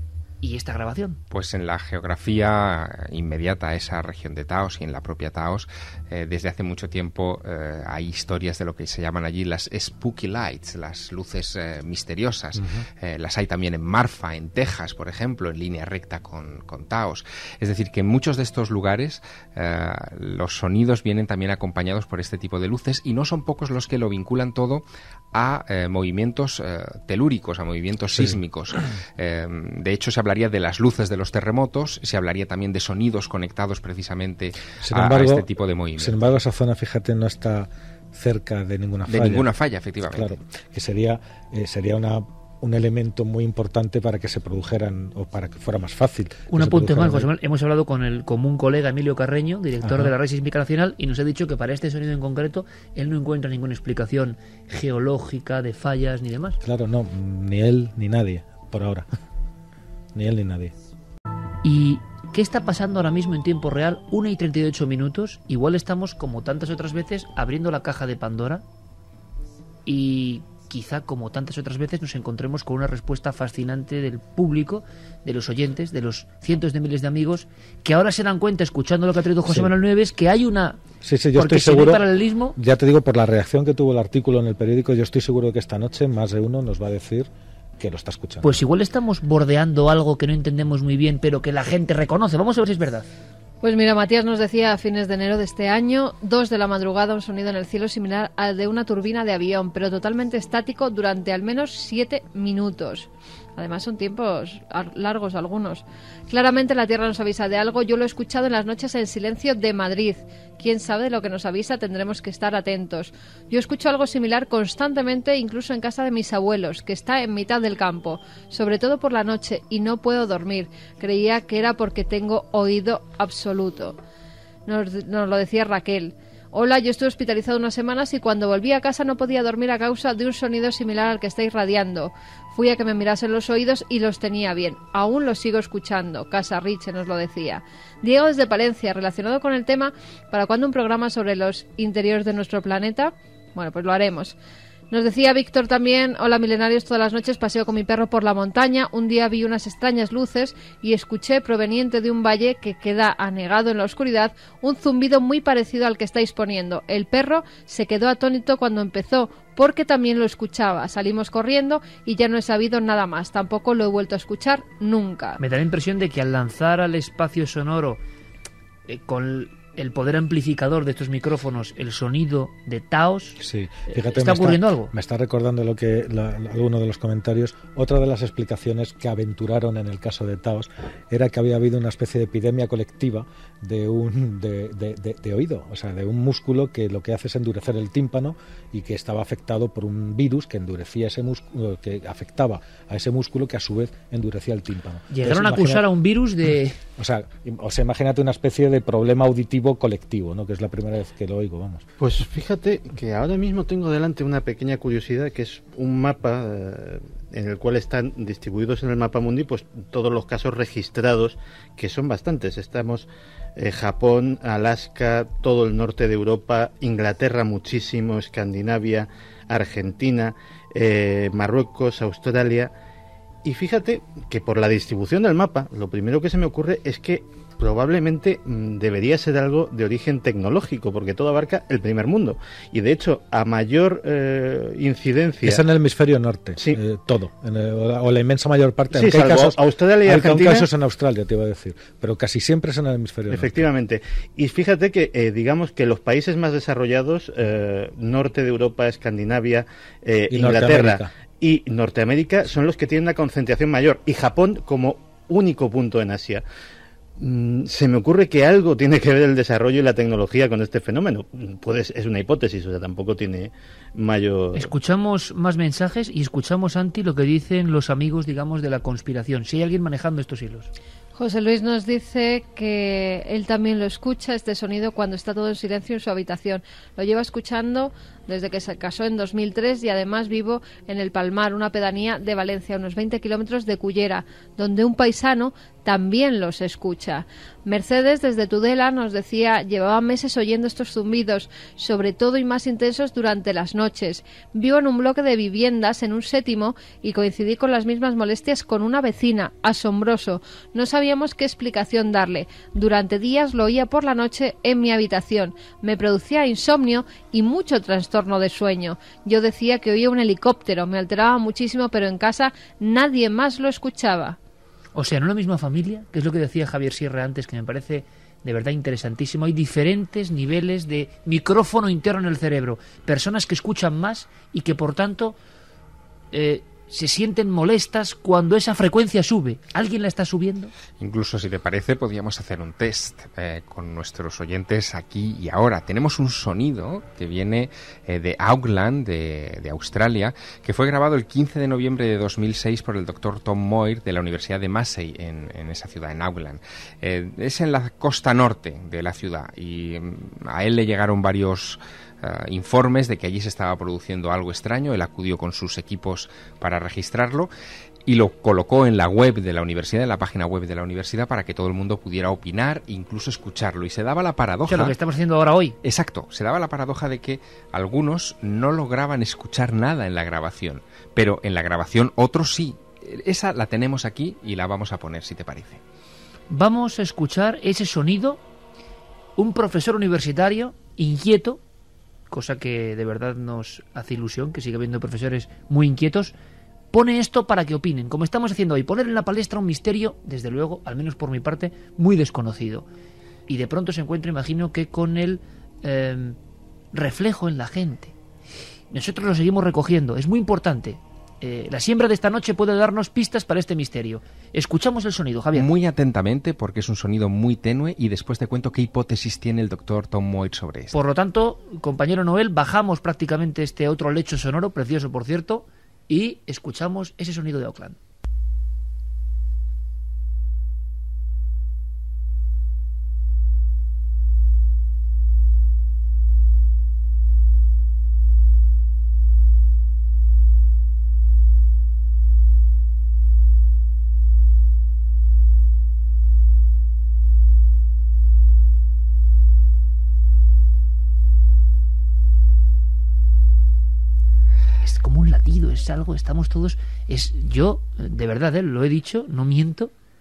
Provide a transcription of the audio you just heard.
y esta grabación. Pues en la geografía inmediata a esa región de Taos y en la propia Taos, eh, desde hace mucho tiempo eh, hay historias de lo que se llaman allí las spooky lights, las luces eh, misteriosas. Las hay también en Marfa, en Texas, por ejemplo, en línea recta con, con Taos. Es decir, que en muchos de estos lugares los sonidos vienen también acompañados por este tipo de luces y no son pocos los que lo vinculan todo a movimientos telúricos, a movimientos Sí. sísmicos. De hecho, se hablaría de las luces de los terremotos, se hablaría también de sonidos conectados precisamente Sin a- este tipo de movimientos. sin embargo, esa zona, fíjate, no está cerca de ninguna De falla. ninguna falla, efectivamente. Claro, que sería, eh, sería una, un elemento muy importante para que se produjeran o para que fuera más fácil. Un apunte más, José. Manuel. Hemos hablado con el común colega Emilio Carreño, director Ajá. de la Red Sísmica Nacional, y nos ha dicho que para este sonido en concreto él no encuentra ninguna explicación geológica de fallas ni demás. Claro, no, ni él ni nadie, por ahora. Ni él ni nadie. ¿Y qué está pasando ahora mismo en tiempo real? 1 y 38 minutos. Igual estamos, como tantas otras veces, abriendo la caja de Pandora y quizá, como tantas otras veces, nos encontremos con una respuesta fascinante del público, de los oyentes, de los cientos de miles de amigos, que ahora se dan cuenta, escuchando lo que ha traído José Sí. Manuel Nieves, que hay una... Sí, sí, yo porque estoy seguro. paralelismo. Ya te digo, por la reacción que tuvo el artículo en el periódico, yo estoy seguro de que esta noche más de uno nos va a decir que lo está escuchando. Pues igual estamos bordeando algo que no entendemos muy bien, pero que la gente reconoce. Vamos a ver si es verdad. Pues mira, Matías nos decía a fines de enero de este año, dos de la madrugada, un sonido en el cielo similar al de una turbina de avión, pero totalmente estático durante al menos siete minutos. Además son tiempos ar- largos algunos. Claramente la Tierra nos avisa de algo. Yo lo he escuchado en las noches en silencio de Madrid. Quién sabe de lo que nos avisa, tendremos que estar atentos. Yo escucho algo similar constantemente, incluso en casa de mis abuelos, que está en mitad del campo, sobre todo por la noche, y no puedo dormir. Creía que era porque tengo oído absoluto. Nos, nos lo decía Raquel. Hola, yo estuve hospitalizado unas semanas y cuando volví a casa no podía dormir a causa de un sonido similar al que estáis radiando. Fui a que me mirasen los oídos y los tenía bien. Aún los sigo escuchando. Casa Rich nos lo decía. Diego desde Palencia, relacionado con el tema, ¿para cuándo un programa sobre los interiores de nuestro planeta? Bueno, pues lo haremos. Nos decía Víctor también, hola milenarios, todas las noches paseo con mi perro por la montaña, un día vi unas extrañas luces y escuché, proveniente de un valle que queda anegado en la oscuridad, un zumbido muy parecido al que estáis poniendo. El perro se quedó atónito cuando empezó, porque también lo escuchaba. Salimos corriendo y ya no he sabido nada más, tampoco lo he vuelto a escuchar nunca. Me da la impresión de que al lanzar al espacio sonoro eh, con el poder amplificador de estos micrófonos, el sonido de Taos, Sí, eh, fíjate, ¿está ocurriendo algo? Me está recordando lo que la- alguno de los comentarios. Otra de las explicaciones que aventuraron en el caso de Taos era que había habido una especie de epidemia colectiva de un de, de- de- de oído, o sea, de un músculo que lo que hace es endurecer el tímpano y que estaba afectado por un virus que endurecía ese músculo, que afectaba a ese músculo que a su vez endurecía el tímpano. Llegaron a acusar imagina- a un virus de... O sea, o sea, imagínate una especie de problema auditivo colectivo, ¿no? Que es la primera vez que lo oigo, vamos. Pues fíjate que ahora mismo tengo delante una pequeña curiosidad que es un mapa eh, en el cual están distribuidos en el mapa mundi pues todos los casos registrados que son bastantes. Estamos eh, Japón, Alaska, todo el norte de Europa, Inglaterra muchísimo, Escandinavia, Argentina, eh, Marruecos, Australia. Y fíjate que por la distribución del mapa, lo primero que se me ocurre es que probablemente mm, debería ser algo de origen tecnológico, porque todo abarca el primer mundo. Y de hecho, a mayor eh, incidencia... Es en el hemisferio norte, eh, todo, en el- o, la, inmensa mayor parte. Sí, hay salvo casos, Australia y hay Argentina. casos en Australia, te iba a decir, pero casi siempre es en el hemisferio Efectivamente. Y fíjate que, eh, digamos que los países más desarrollados, eh, norte de Europa, Escandinavia, eh, Y Inglaterra y Norteamérica, son los que tienen una concentración mayor. Y Japón como único punto en Asia. Mm, Se me ocurre que algo tiene que ver el desarrollo y la tecnología con este fenómeno. Es una hipótesis, o sea, tampoco tiene mayor... Escuchamos más mensajes y escuchamos, Anti, lo que dicen los amigos, digamos, de la conspiración. Si hay alguien manejando estos hilos. José Luis nos dice que él también lo escucha, este sonido, cuando está todo en silencio en su habitación. Lo lleva escuchando desde que se casó en 2003 y además vivo en El Palmar, una pedanía de Valencia, unos 20 kilómetros de Cullera, donde un paisano también los escucha. Mercedes, desde Tudela, nos decía, llevaba meses oyendo estos zumbidos, sobre todo y más intensos durante las noches. Vivo en un bloque de viviendas en un séptimo y coincidí con las mismas molestias con una vecina. Asombroso. No sabíamos qué explicación darle. Durante días lo oía por la noche en mi habitación. Me producía insomnio y mucho trastorno de sueño. Yo decía que oía un helicóptero, me alteraba muchísimo, pero en casa nadie más lo escuchaba. O sea, no la misma familia, que es lo que decía Javier Sierra antes, que me parece de verdad interesantísimo. Hay diferentes niveles de micrófono interno en el cerebro. Personas que escuchan más y que por tanto eh, se sienten molestas cuando esa frecuencia sube. ¿Alguien la está subiendo? Incluso, si te parece, podríamos hacer un test eh, con nuestros oyentes aquí y ahora. Tenemos un sonido que viene eh, de Auckland, de, Australia, que fue grabado el 15 de noviembre de 2006 por el doctor Tom Moir de la Universidad de Massey en, en esa ciudad, en Auckland. Eh, es en la costa norte de la ciudad y mm, a él le llegaron varios eh, informes de que allí se estaba produciendo algo extraño. Él acudió con sus equipos para registrarlo y lo colocó en la web de la universidad, en la página web de la universidad, para que todo el mundo pudiera opinar e incluso escucharlo. Y se daba la paradoja. sea, lo que estamos haciendo ahora hoy. Exacto, se daba la paradoja de que algunos no lograban escuchar nada en la grabación, pero en la grabación otros sí. Esa la tenemos aquí y la vamos a poner, si te parece. Vamos a escuchar ese sonido. Un profesor universitario inquieto, cosa que de verdad nos hace ilusión, que siga habiendo profesores muy inquietos, pone esto para que opinen, como estamos haciendo hoy, poner en la palestra un misterio, desde luego, al menos por mi parte, muy desconocido. Y de pronto se encuentra, imagino que con el eh, reflejo en la gente. Nosotros lo seguimos recogiendo, es muy importante. Eh, la siembra de esta noche puede darnos pistas para este misterio. Escuchamos el sonido, Javier. Muy atentamente, porque es un sonido muy tenue, y después te cuento qué hipótesis tiene el doctor Tom Moy sobre esto. Por lo tanto, compañero Noel, bajamos prácticamente este otro lecho sonoro, precioso por cierto, y escuchamos ese sonido de Auckland. como un latido, es algo, estamos todos, es yo, de verdad, ¿eh? lo he dicho, no miento,